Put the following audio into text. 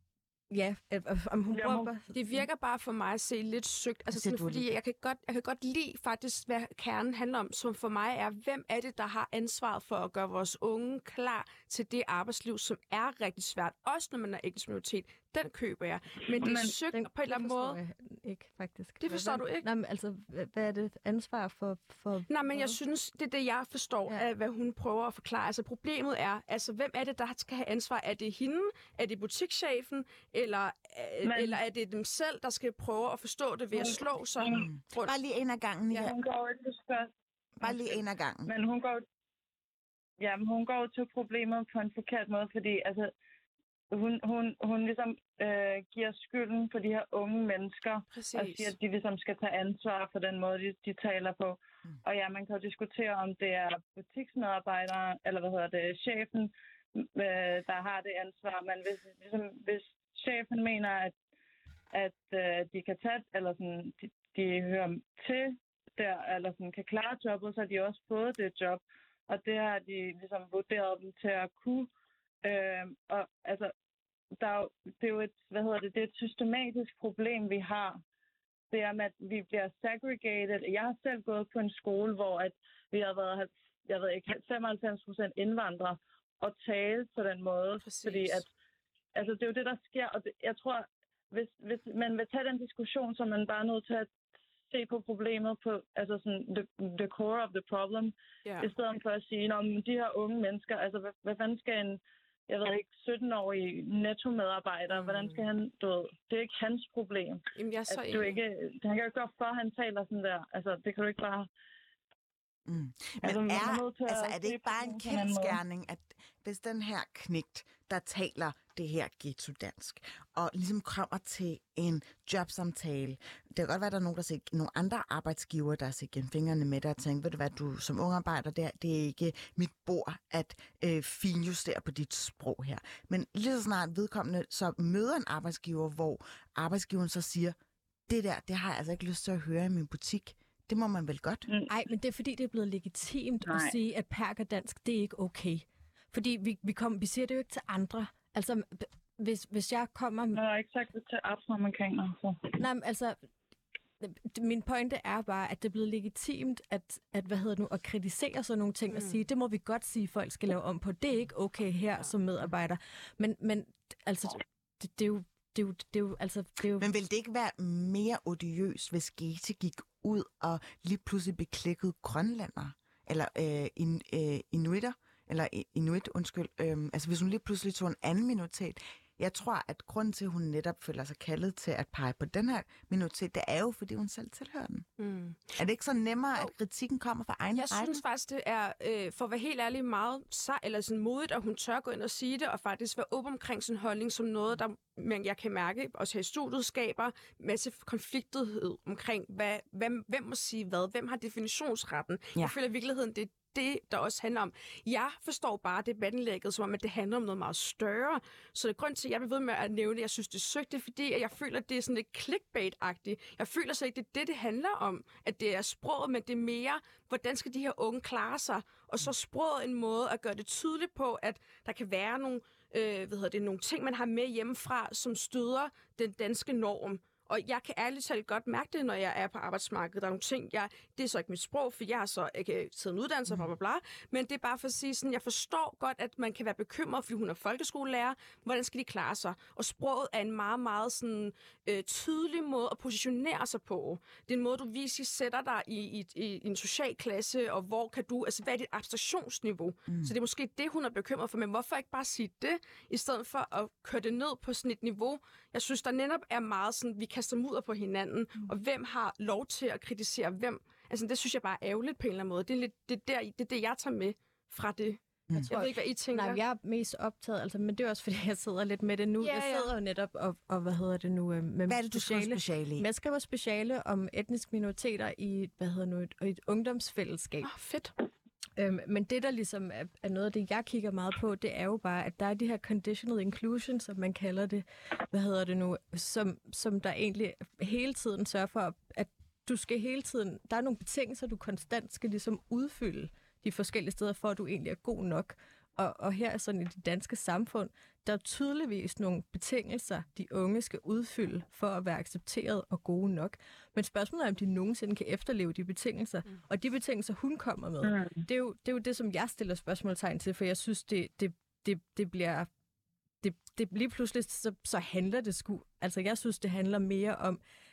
ja, øh, øh, om hun Jeg bruger... Det virker bare for mig at se lidt søgt, altså siger sådan, fordi jeg kan, godt, jeg kan godt lide faktisk, hvad kernen handler om, som for mig er, hvem er det, der har ansvaret for at gøre vores unge klar til det arbejdsliv, som er rigtig svært, også når man er etnisk minoritet. Den køber jeg. Men det er søgt Den- på en eller anden det forstår måde. ikke, faktisk. Det forstår Hvad- du ikke? Nej, men altså, hvad er det ansvar for... for Nej, men jeg synes, det er det, jeg forstår Ja. af, hvad hun prøver at forklare. Altså problemet er, altså hvem er det, der skal have ansvar? Er det hende? Er det butikschefen? Eller, men... Men- eller er det dem selv, der skal prøve at forstå det ved at slå sig Mm. rundt? Bare lige en af gangen, Ja. ja. Hun går spørgsmål. Bare lige en af gangen. Men hun går, ja, men hun går til problemet på en forkert måde, fordi altså, hun, hun, hun ligesom øh, giver skylden på de her unge mennesker, Præcis. og siger, at de ligesom skal tage ansvar for den måde, de, de taler på. Mm. Og ja, man kan jo diskutere, om det er butiksmedarbejdere, eller hvad hedder det, chefen, øh, der har det ansvar. Men hvis, ligesom, hvis chefen mener, at, at øh, de kan tage, eller sådan, de, de hører til der, eller sådan, kan klare jobbet, så har de også fået det job. Og det har de ligesom vurderet dem til at kunne. Øh, og altså, der er jo, det er jo et, hvad hedder det, det er et systematisk problem, vi har. Det er med, at vi bliver segregated. Jeg har selv gået på en skole, hvor at vi har været, jeg ved ikke, 95 procent indvandrere og tale på den måde. Præcis. Fordi at, altså det er jo det, der sker. Og det, jeg tror, hvis, hvis man vil tage den diskussion, så er man bare nødt til at se på problemet på, altså sådan, the, the core of the problem, Ja. i stedet for at sige, at de her unge mennesker, altså hvad, hvad fanden skal en, jeg ved ikke, 17-årig netto-medarbejder, mm. hvordan skal han, du ved, det er ikke hans problem. Jamen, jeg er så Altså, enig. ikke, han kan jo ikke gøre for, at han taler sådan der. Altså, det kan du ikke bare... Mm. Men Altså, er er, altså, er det ikke bare en kendskærning, at hvis den her knægt, der taler det her ghetto-dansk, og ligesom kommer til en jobsamtale, det kan godt være, at der er nogen, der ser, nogle andre arbejdsgiver, der ser gennem fingrene med dig og tænker, ved du hvad, du som ung arbejder der, det er ikke mit bord at øh, finjustere på dit sprog her. Men lige så snart vedkommende så møder en arbejdsgiver, hvor arbejdsgiveren så siger, det der, det har jeg altså ikke lyst til at høre i min butik. Det må man vel godt? Nej, men det er fordi, det er blevet legitimt Nej. at sige, at perkerdansk, det er ikke okay. Fordi vi, vi, kom, vi siger det jo ikke til andre. Altså, hvis, hvis jeg kommer... Jeg har ikke sagt det til afroamerikanere. Så. Nej, men altså, min pointe er bare, at det er blevet legitimt at, at hvad hedder det nu, at kritisere sådan nogle ting mm. og sige, det må vi godt sige, folk skal lave om på. Det er ikke okay her som medarbejder. Men, men altså, det, det er jo det er jo, det er jo, altså, det er jo... Men vil det ikke være mere odiøst, hvis Gete gik ud og lige pludselig beklikkede grønlænder? Eller øh, in, øh, inuitter? Eller i- inuit, undskyld. Øh, altså hvis hun lige pludselig tog en anden minoritet. Jeg tror, at grunden til, at hun netop føler sig kaldet til at pege på den her minoritet, det er jo, fordi hun selv tilhører den. Mm. Er det ikke så nemmere, at kritikken kommer fra egen Jeg række? synes faktisk, det er, øh, for at være helt ærlig, meget sej, eller sådan modigt, at hun tør gå ind og sige det, og faktisk være åben omkring sin holdning som noget, der men jeg kan mærke, også her i studiet, skaber masse konfliktighed omkring, hvad, hvem, hvem må sige hvad, hvem har definitionsretten. Ja. Jeg føler i virkeligheden, det er det, der også handler om. Jeg forstår bare debattenlægget, som om, at det handler om noget meget større. Så det er grund til, at jeg vil ved med at nævne, at jeg synes, det er søgt, det er fordi, at jeg føler, at det er sådan lidt clickbait-agtigt. Jeg føler så ikke, det er det, det handler om, at det er sproget, men det er mere, hvordan skal de her unge klare sig? Og så sproget en måde at gøre det tydeligt på, at der kan være nogle, øh, hvad hedder det, nogle ting, man har med hjemmefra, som støder den danske norm. Og jeg kan ærligt talt godt mærke det, når jeg er på arbejdsmarkedet. Der er nogle ting, jeg, det er så ikke mit sprog, for jeg har så ikke taget en uddannelse, bla, bla, bla. Men det er bare for at sige sådan, jeg forstår godt, at man kan være bekymret, fordi hun er folkeskolelærer. Hvordan skal de klare sig? Og sproget er en meget, meget sådan, øh, tydelig måde at positionere sig på. Det er en måde, du viser, sætter dig i, i, i en social klasse, og hvor kan du, altså hvad er dit abstraktionsniveau? Mm. Så det er måske det, hun er bekymret for, men hvorfor ikke bare sige det, i stedet for at køre det ned på sådan et niveau? Jeg synes, der netop er meget sådan, vi kaster mudder på hinanden, mm. og hvem har lov til at kritisere hvem? Altså det synes jeg bare er ærgerligt på en eller anden måde. Det er, lidt, det, er der, det, er det, jeg tager med fra det. Mm. Jeg ved ikke, hvad I tænker. Nej, jeg er mest optaget, altså, men det er også, fordi jeg sidder lidt med det nu. Ja, jeg ja. sidder jo netop og, og hvad hedder det nu, øh, med Hvad er det, du skriver speciale. speciale i? Jeg skriver speciale om etniske minoriteter i hvad hedder nu, et, et ungdomsfællesskab. Oh, fedt. Øhm, men det, der ligesom er, er noget af det, jeg kigger meget på, det er jo bare, at der er de her conditional inclusion, som man kalder det, hvad hedder det nu, som, som der egentlig hele tiden sørger for, at du skal hele tiden, der er nogle betingelser, du konstant skal ligesom udfylde de forskellige steder, for at du egentlig er god nok. Og, og her er sådan i det danske samfund, der er tydeligvis nogle betingelser, de unge skal udfylde for at være accepteret og gode nok. Men spørgsmålet er, om de nogensinde kan efterleve de betingelser. Mm. Og de betingelser, hun kommer med, Mm. det er, jo, det er jo det, som jeg stiller spørgsmålstegn til, for jeg synes, det, det, det, det bliver... Det, det lige pludselig, så, så handler det sgu... Altså, jeg synes, det handler mere om,